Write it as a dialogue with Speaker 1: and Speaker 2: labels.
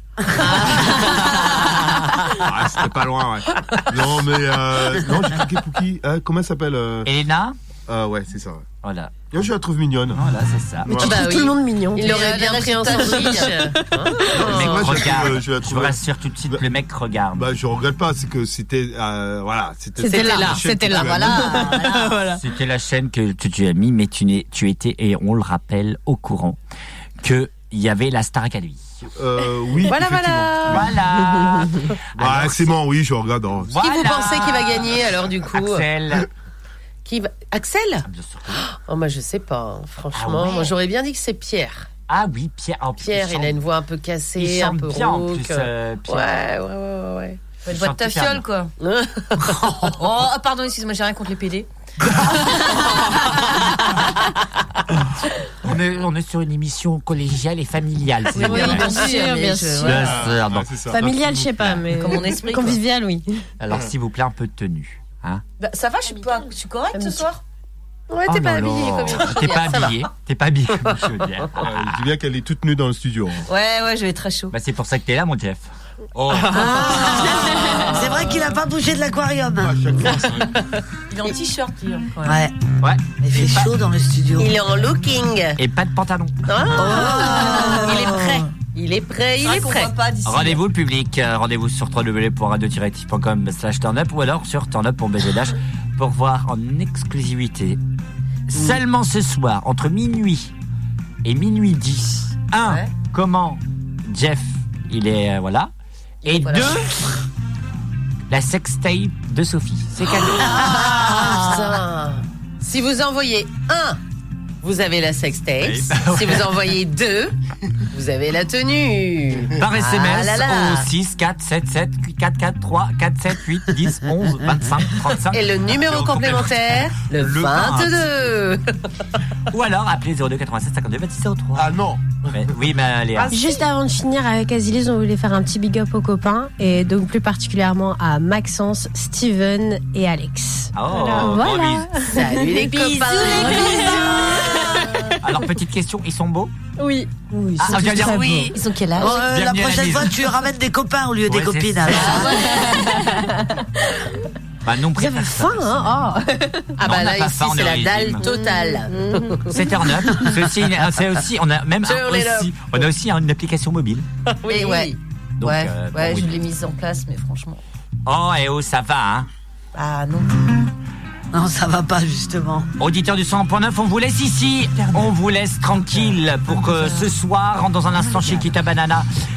Speaker 1: Ah, c'était pas loin, ouais. Non, mais. Euh, non, j'ai cliqué pour qui Euh, Comment elle s'appelle euh...
Speaker 2: Elena
Speaker 1: Ah, ouais, c'est ça, ouais.
Speaker 2: Voilà.
Speaker 1: Yo, je la trouve mignonne.
Speaker 2: Voilà, c'est ça.
Speaker 1: Ouais.
Speaker 3: Tout le monde mignon. Il aurait bien pris en
Speaker 2: Le mec
Speaker 1: moi, je la trouve, euh,
Speaker 2: regarde.
Speaker 1: je la
Speaker 2: Je vous
Speaker 1: trouve-
Speaker 2: rassure tout de suite, le mec regarde.
Speaker 1: Bah, je regrette pas, c'est que c'était. euh, voilà, c'était.
Speaker 2: C'était là,
Speaker 1: la chaîne
Speaker 2: c'était
Speaker 1: que
Speaker 2: là,
Speaker 1: tu as
Speaker 2: voilà.
Speaker 1: mis.
Speaker 2: C'était la chaîne que tu, tu as mis, mais tu, n'es- tu étais, et on le rappelle, au courant, qu'il y avait la Star Academy.
Speaker 1: Euh, oui.
Speaker 3: Voilà, voilà.
Speaker 2: Voilà.
Speaker 1: Bah, c'est bon, oui, je regarde. hein.
Speaker 3: Qui vous pensez qui va gagner alors du coup
Speaker 2: Axel.
Speaker 3: Qui va... Axel Oh moi je sais pas, hein. franchement,
Speaker 2: Ah ouais.
Speaker 3: moi j'aurais bien dit que c'est Pierre.
Speaker 2: Ah oui, Pierre. en plus,
Speaker 3: Pierre,
Speaker 2: il
Speaker 3: il,
Speaker 2: chante-
Speaker 3: a une voix un peu cassée,
Speaker 2: il
Speaker 3: un
Speaker 2: chante
Speaker 3: peu
Speaker 2: bien, en
Speaker 3: rauque.
Speaker 2: plus, euh, Pierre.
Speaker 3: Ouais, ouais, ouais, ouais, ouais.
Speaker 4: Faut être boîte ta fiole, quoi. oh, pardon, excuse-moi, j'ai rien contre les PD.
Speaker 2: On est, on est sur une émission collégiale et familiale. c'est
Speaker 3: Oui,
Speaker 2: vrai.
Speaker 3: bien sûr, bien sûr.
Speaker 2: Bien sûr, donc.
Speaker 3: Familial, je sais pas, mais
Speaker 4: Comme on explique, quoi.
Speaker 3: convivial, oui.
Speaker 2: Alors, s'il vous plaît, un peu de tenue. Hein
Speaker 4: Bah, ça va, je suis, pas, je suis correcte ce soir
Speaker 3: Ouais,
Speaker 2: Oh là là. T'es pas habillé. T'es pas habillé comme chaudière.
Speaker 1: Euh, je dis bien qu'elle est toute nue dans le studio. hein.
Speaker 4: Ouais, ouais, je vais être très chaud.
Speaker 2: Bah, c'est pour ça que t'es là, mon Jeff. Oh.
Speaker 3: Ah.
Speaker 5: C'est vrai qu'il a pas bougé de l'aquarium.
Speaker 2: Ah,
Speaker 4: Il est en t-shirt, il, quand même.
Speaker 5: Ouais.
Speaker 2: Ouais.
Speaker 5: Il fait chaud dans le studio. Oh.
Speaker 3: Il est en looking.
Speaker 2: Et pas de pantalon.
Speaker 3: Ah. Il est prêt. Il est prêt,
Speaker 2: Ah,
Speaker 3: il est prêt.
Speaker 4: Ah,
Speaker 2: Rendez-vous le public, euh, rendez-vous sur www.radio-active.com slash turnup ou alors sur turnup.bzdash pour voir en exclusivité seulement ce soir, entre minuit et minuit 10, un, comment Jeff, il est, euh, voilà, et deux, la sextape de Sophie. C'est cadeau.
Speaker 3: Ah, putain. Si vous envoyez un, vous avez la sextape.
Speaker 2: bah
Speaker 3: Si vous envoyez deux, vous avez la tenue.
Speaker 2: Par
Speaker 3: Ah
Speaker 2: SMS
Speaker 3: là là.
Speaker 2: au 6 4 7 7 4 4 3 4 7 8 10 11 25 35.
Speaker 3: Et le numéro complémentaire, le 22.
Speaker 2: Ou alors appelez 02 87 52 26 03. Ah non. Mais, oui, mais Léa.
Speaker 3: Ah,
Speaker 6: Juste avant de finir avec Azilis, on voulait faire un petit big up aux copains et donc plus particulièrement à Maxence, Steven et Alex.
Speaker 2: Oh,
Speaker 6: Alors,
Speaker 2: gros
Speaker 6: voilà.
Speaker 2: bisous.
Speaker 3: Salut les copains.
Speaker 2: Alors petite question, ils sont beaux
Speaker 6: Oui.
Speaker 4: Oui,
Speaker 2: Ah, je viens dire oui.
Speaker 4: Ils ont quel âge
Speaker 5: Oh, euh,
Speaker 2: Bienvenue
Speaker 5: la
Speaker 2: à la
Speaker 5: prochaine
Speaker 2: mise.
Speaker 5: fois, tu ramènes des copains au lieu des
Speaker 2: Ouais, c'est
Speaker 5: copines.
Speaker 2: ça.
Speaker 5: alors.
Speaker 2: Bah non, préfère
Speaker 6: Fin, hein oh.
Speaker 3: Ah
Speaker 2: Non, on
Speaker 3: bah
Speaker 2: n'a
Speaker 3: là,
Speaker 2: pas
Speaker 3: ici,
Speaker 2: faim, on est
Speaker 3: c'est la
Speaker 2: au
Speaker 3: dalle
Speaker 2: régime.
Speaker 3: totale.
Speaker 2: C'est un up. Ceci, euh, c'est aussi, on a même un-
Speaker 3: Sur les
Speaker 2: aussi, on a aussi une application mobile.
Speaker 3: Eh
Speaker 4: Oui, ouais.
Speaker 2: Donc,
Speaker 4: ouais,
Speaker 2: euh,
Speaker 4: ouais,
Speaker 2: bon,
Speaker 4: je
Speaker 2: oui.
Speaker 4: l'ai mise en place, mais franchement.
Speaker 2: Oh et oh, ça va. Hein.
Speaker 4: Ah non.
Speaker 5: Non, ça va pas, justement.
Speaker 2: Auditeurs du 100.9, on vous laisse ici, on vous laisse tranquille pour que ce soir, rentre dans
Speaker 3: Ah,
Speaker 2: un instant chez Kita Banana.